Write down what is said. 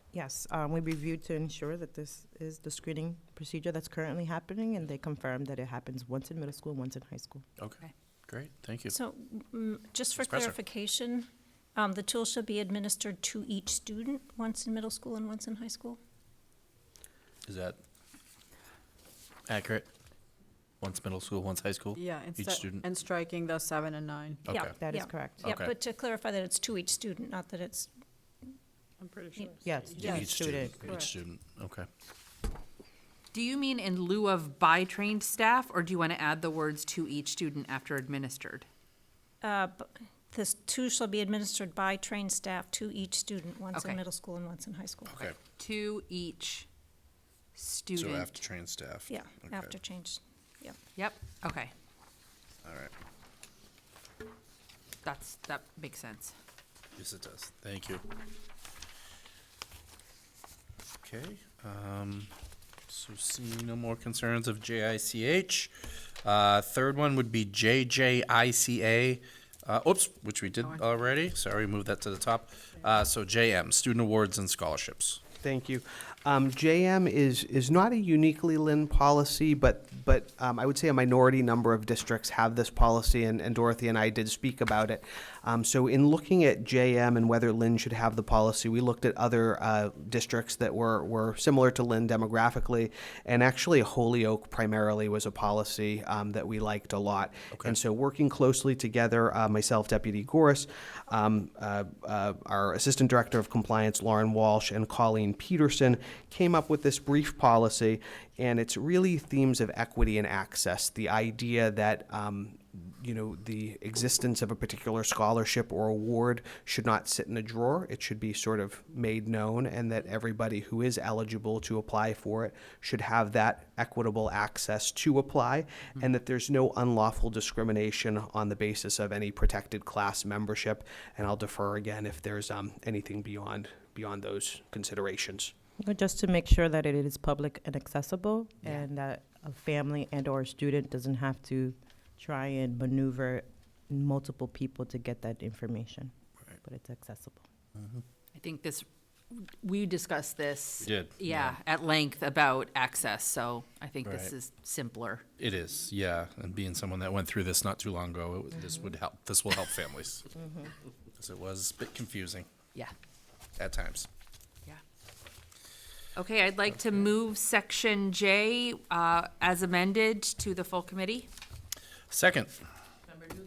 Yes, um, we reviewed to ensure that this is the screening procedure that's currently happening, and they confirmed that it happens once in middle school, once in high school. Okay, great, thank you. So, mm, just for Ms. Presser. clarification, um, the tool shall be administered to each student, once in middle school and once in high school? Is that accurate? Once middle school, once high school? Yeah, instead, student. and striking the seven and nine. Okay, Yeah. That is correct. Yeah, Okay. but to clarify that it's to each student, not that it's, I'm pretty sure. Yes, Yeah, each student. Each Correct. student, okay. Do you mean in lieu of by trained staff, or do you want to add the words to each student after administered? uh, b- this tool shall be administered by trained staff to each student, once in Okay. middle school and once in high school. Okay, To each so student? after trained staff? Yeah, Okay, after change, yeah. Yep, okay, All right, that's, that makes sense. yes, it does, thank you. Okay, um, so seeing no more concerns of JICH. Uh, third one would be JJICA, uh, oops, which we did already, sorry, move that to the top. Uh, so JM, Student Awards and Scholarships. Thank you. Um, JM is, is not a uniquely Lynn policy, but, but um, I would say a minority number of districts have this policy, and, and Dorothy and I did speak about it. Um, so in looking at JM and whether Lynn should have the policy, we looked at other uh, districts that were, were similar to Lynn demographically, and actually Holyoke primarily was a policy um, that we liked a lot. And so working closely together, uh, myself, Deputy Goris, um, uh, uh, our Assistant Director of Compliance, Lauren Walsh, and Colleen Peterson came up with this brief policy, and it's really themes of equity and access. The idea that um, you know the existence of a particular scholarship or award should not sit in a drawer. It should be sort of made known, and that everybody who is eligible to apply for it should have that equitable access to apply, and that there's no unlawful discrimination on the basis of any protected class membership. And I'll defer again if there's um, anything beyond beyond those considerations. Uh, Just to make sure that it is public and accessible, and that a family and/or student doesn't have to try and maneuver multiple people to get that information, Right. but it's accessible. I think this, we discussed this. We did, Yeah, at length about access, so I think this Right. is simpler. It is, yeah. And being someone that went through this not too long ago, it, this would help. This will help families. 'Cause it was a bit confusing Yeah, at times. yeah. Okay, I'd like to move section J, uh, as amended to the full committee. Second.